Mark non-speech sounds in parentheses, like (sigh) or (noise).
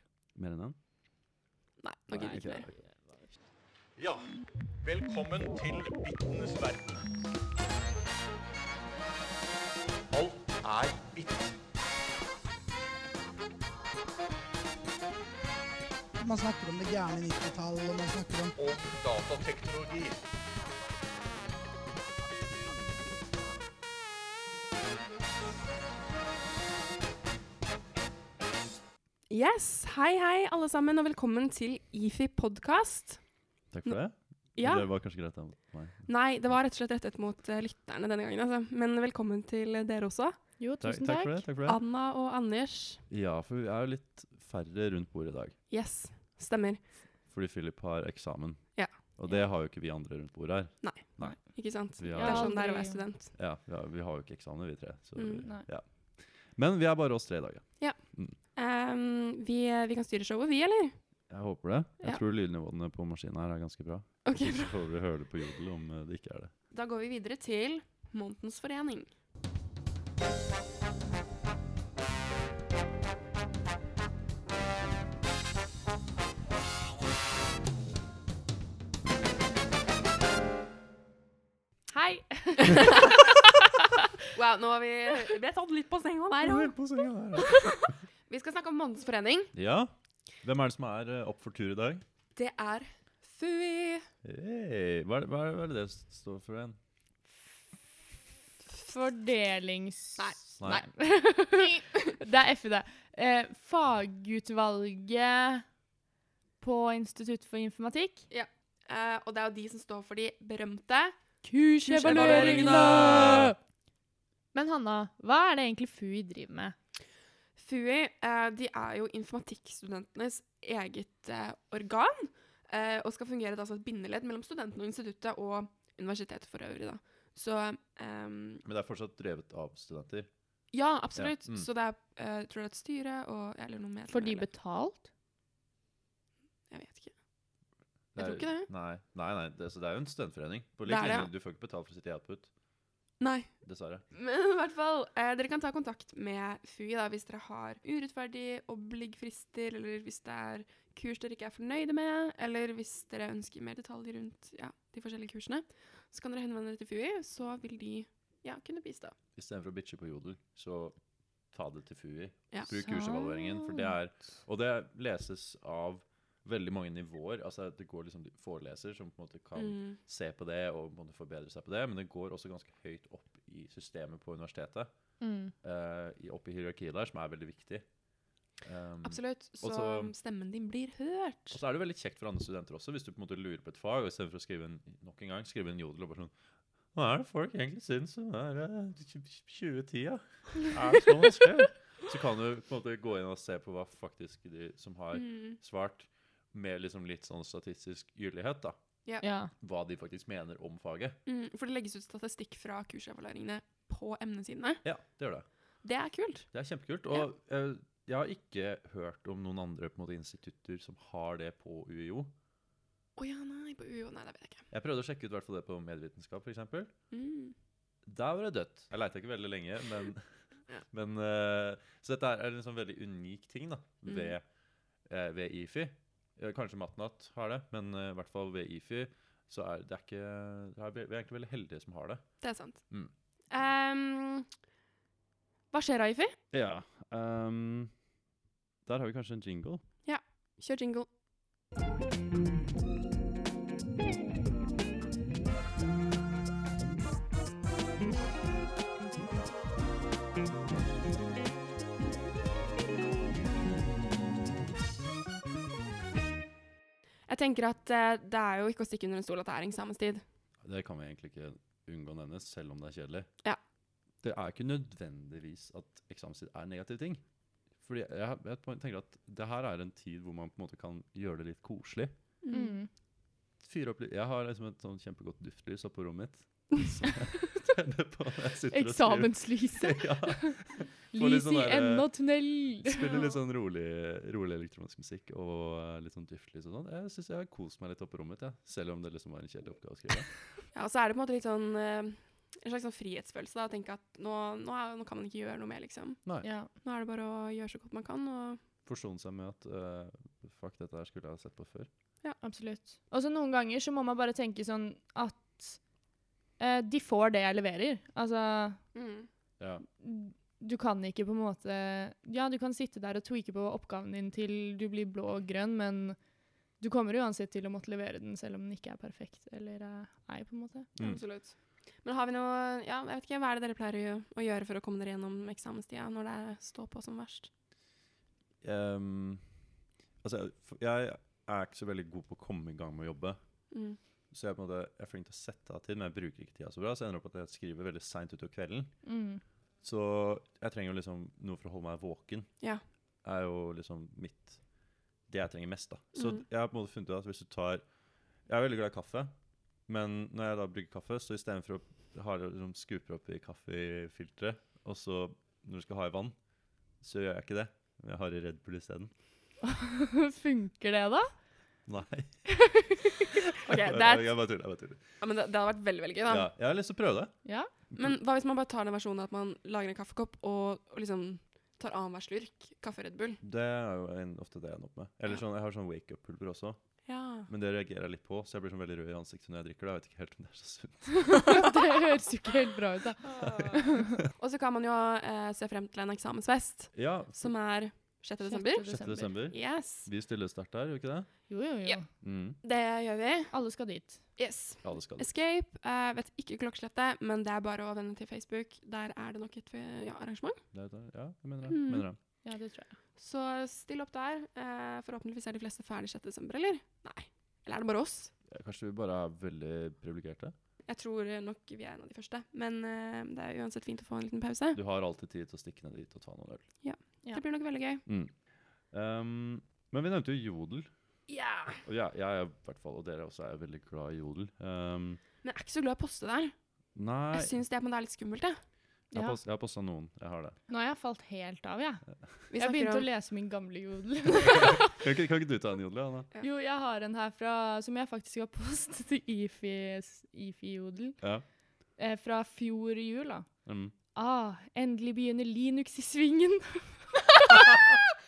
Mer enn den? Nei, nå gidder jeg ikke mer. Ja, velkommen til bittenes verden. Alt er bitt. Man snakker om det gærne 90-tallet, og man snakker om og datateknologi. Yes, hei hei alle sammen, og velkommen til IFI podkast. Takk for det. Ja, Det var kanskje greit av meg. nei, det var rett og slett rettet mot eh, lytterne denne gangen, altså. Men velkommen til dere også. Jo, Takk, tusen takk takk. for det. takk for det. Anna og Anders. Ja, for vi er jo litt færre rundt bordet i dag. Yes, stemmer. Fordi Philip har eksamen. Ja. Og det har jo ikke vi andre rundt bordet her. Ikke sant? Vi har- Det er sånn det er å Aldri. være student. Ja, vi har, vi har jo ikke eksamen, vi tre. Så, Mm, vi- nei. ja. Men vi er bare oss tre i dag. ja. Ehm, vi, vi kan styre showet, vi, eller? Jeg håper det. Jeg Ja. tror lydnivåene på maskinen her er ganske (laughs) bra. Ok, Så får vi høre det på jodel om eh, det ikke er det. Da går vi videre til Månedens forening. Hei! wow, nå har vi Vi ble tatt litt på senga der òg. Vi skal snakke om Månedens forening. (laughs) Ja. Hvem er det som er eh, opp for tur i dag? Det er FUI. Hey, hva, er det, hva, er det, hva er det det s- står for igjen? Fordelings... Nei. Nei. (laughs) Det er F i det. Eh, fagutvalget på Institutt for informatikk. Eh, og det er jo de som står for de berømte. Kursevalueringene! Men Hanna, hva er det egentlig FUI driver med? FUI eh, de er jo informatikkstudentenes eget eh, organ, eh, og skal fungere da som et bindeledd mellom studentene og instituttet og universitetet for øvrig. da. Så ehm, Men det er fortsatt drevet av studenter. ja, absolutt. mm. Så det er eh, jeg tror det er et styre og eller noe medlemmer. Får de eller- betalt? Jeg vet ikke. Det Jeg tror er- ikke det. Nei, nei, nei det, så det er jo en studentforening. På Det lik er det, linje, Du får ikke betalt for å sitte i Output, Nei. dessverre. Men i hvert fall, eh, dere kan ta kontakt med FUI da, hvis dere har urettferdig oblig-frister, eller hvis det er kurs dere ikke er fornøyde med, eller hvis dere ønsker mer detaljer rundt ja, de forskjellige kursene, så kan dere henvende dere til FUI, så vil de ja, kunne bistå. Istedenfor å bitche på Jodel, så ta det til FUI. Ja. Bruk kursevalueringen, for det er Og det leses av veldig mange nivåer. Altså det går liksom foreleser som på en måte kan Mm. se på det og på en måte forbedre seg på det, men det går også ganske høyt opp i systemet på universitetet. Mm. eh, i- opp i hierarkiet der, som er veldig viktig. Um, Absolutt. Så Også- stemmen din blir hørt. Og så er det veldig kjekt for andre studenter også, hvis du på en måte lurer på et fag, og istedenfor å skrive en, nok en gang, skrive en jodel og bare sånn Hva er det folk egentlig syns om det her, eh, 2010-a? Er det så vanskelig? Så kan du på en måte gå inn og se på hva faktisk de som har Mm. svart, med liksom litt sånn statistisk gyldighet, da. Ja. Hva de faktisk mener om faget. Mm. For det legges ut statistikk fra kursevalueringene på emnesidene. Ja, det gjør det. Det er kult. Det er kjempekult. Og eh, jeg har ikke hørt om noen andre på en måte, institutter som har det på UiO. Å ja, nei, på UiO. Nei, det vet jeg ikke. Jeg prøvde å sjekke ut hvertfall det på medvitenskap, f.eks. Mm. Der var det dødt. Jeg leita ikke veldig lenge, (laughs) men, Ja. men eh, Så dette er en sånn veldig unik ting da, Mm. ved, eh, ved IFI. Eh, Kanskje Matnat har det, men eh, i hvert fall ved IFI så er det er ikke det er, Vi er egentlig veldig heldige som har det. Det er sant. Mm. Ehm, hva skjer, Aifi? Ja. ehm, der har vi kanskje en jingle. Kjør jingle. Jeg tenker at eh, Det er jo ikke å stikke under en stol at det er eksamenstid. Det kan vi egentlig ikke unngå å nevne, selv om det er kjedelig. Ja. Det er ikke nødvendigvis at eksamenstid er en negativ ting. Fordi jeg, jeg tenker at det her er en tid hvor man på en måte kan gjøre det litt koselig. Mm. Fyre opp litt Jeg har liksom et sånn kjempegodt duftlys oppe på rommet mitt. som jeg tenner på når jeg sitter og skrur. Eksamenslyset. ja. (laughs) Får litt Lys sånn i der, enden av tunnel. Spiller litt sånn rolig, rolig elektronisk musikk og eh, litt sånn duftlys og sånn. Jeg syns jeg har kost meg litt oppe på rommet, ja. selv om det liksom var en kjedelig oppgave å skrive. Ja, og så er det på en måte litt sånn eh, en slags sånn frihetsfølelse. da, Å tenke at nå, nå, er, nå kan man ikke gjøre noe mer, liksom. Ja. Nå er det bare å gjøre så godt man kan. og Forsone seg med at eh, fuck, dette her skulle jeg ha sett på før. Absolutt. Og så noen ganger så må man bare tenke sånn at eh, de får det jeg leverer. Altså, Mm, Ja. du kan ikke på en måte Ja, du kan sitte der og tweake på oppgaven din til du blir blå og grønn, men du kommer uansett til å måtte levere den selv om den ikke er perfekt eller eh, er, på en måte. Mm. Absolutt. Men har vi noe ja, jeg vet ikke, Hva er det dere pleier å gjø- å gjøre for å komme dere gjennom eksamenstida når det er stå på som verst? Ehm, altså, f- jeg er ikke så veldig god på å komme i gang med å jobbe. Mm. Så jeg, på en måte, jeg er flink til å sette av tid, men jeg bruker ikke tida så bra. Så jeg ender opp at jeg skriver veldig seint utover kvelden. Mm. Så jeg trenger jo liksom noe for å holde meg våken. Ja. er jo liksom mitt Det jeg trenger mest, da. Så Mm. jeg har på en måte funnet ut at hvis du tar Jeg er veldig glad i kaffe, men når jeg da brygger kaffe, så istedenfor å ha det liksom skuper opp i kaffefilteret, og så når du skal ha i vann, så gjør jeg ikke det. Men Jeg har i Red Bull isteden. (laughs) Funker det, (laughs) da? (laughs) Nei. (laughs) Ok, det jeg er, bare tuller. jeg bare tuller. ja, men det, det hadde vært veldig veldig gøy. da. Ja, jeg har lyst til å prøve det. Ja. Men hva hvis man bare tar den versjonen at man lager en kaffekopp og, og liksom tar annenhver slurk kaffe Red Bull? Det er jo en, ofte det jeg ender opp med. Eller sånn, Jeg har sånn wake-up-pulver også, Ja. men det reagerer jeg litt på, så jeg blir sånn veldig rød i ansiktet når jeg drikker det. Jeg vet ikke helt om det er så sunt. det høres jo ikke helt bra ut, da. (laughs) og så kan man jo eh, se frem til en eksamensfest, Ja, som er 6. desember. 6. desember. Yes. Vi stiller sterkt der, gjør vi ikke det? Jo, jo, jo. Ja. Mm. Det gjør vi. Alle skal dit. Yes. Ja, det skal det. Escape. eh, vet ikke klokkeslettet, men det er bare å vende til Facebook. Der er det nok et eh, ja, arrangement. det, er det. Ja, det mener jeg. Mm. Mener jeg. Ja, det tror jeg. Så still opp der. eh, forhåpentligvis er de fleste ferdig 6. desember, eller? Nei. Eller er det bare oss? Ja, Kanskje vi bare er veldig privilegerte? Jeg tror eh, nok vi er en av de første, men eh, det er uansett fint å få en liten pause. Du har alltid tid til å stikke ned dit og ta noen øl. Ja. Det blir nok veldig gøy. Mm. Um, men vi nevnte jo jodel. Ja! Og jeg, jeg er i hvert fall, og dere også, er veldig glad i jodel. Um, Men jeg er ikke så glad i å poste der. nei, Jeg syns det, men det er litt skummelt, jeg. jeg har Ja. post- jeg har posta noen. Jeg har det. Nå har jeg falt helt av, jeg. Vi Jeg snakker begynte om- å lese min gamle jodel. Kan ikke, kan ikke du ta en jodel, Anna? Ja. Jo, jeg har en her fra, som jeg faktisk har postet til IFI-jodel. IFI -jodel, Ja. eh, fra fjor jul, da. Mm. Ah, endelig begynner Linux i svingen! (laughs)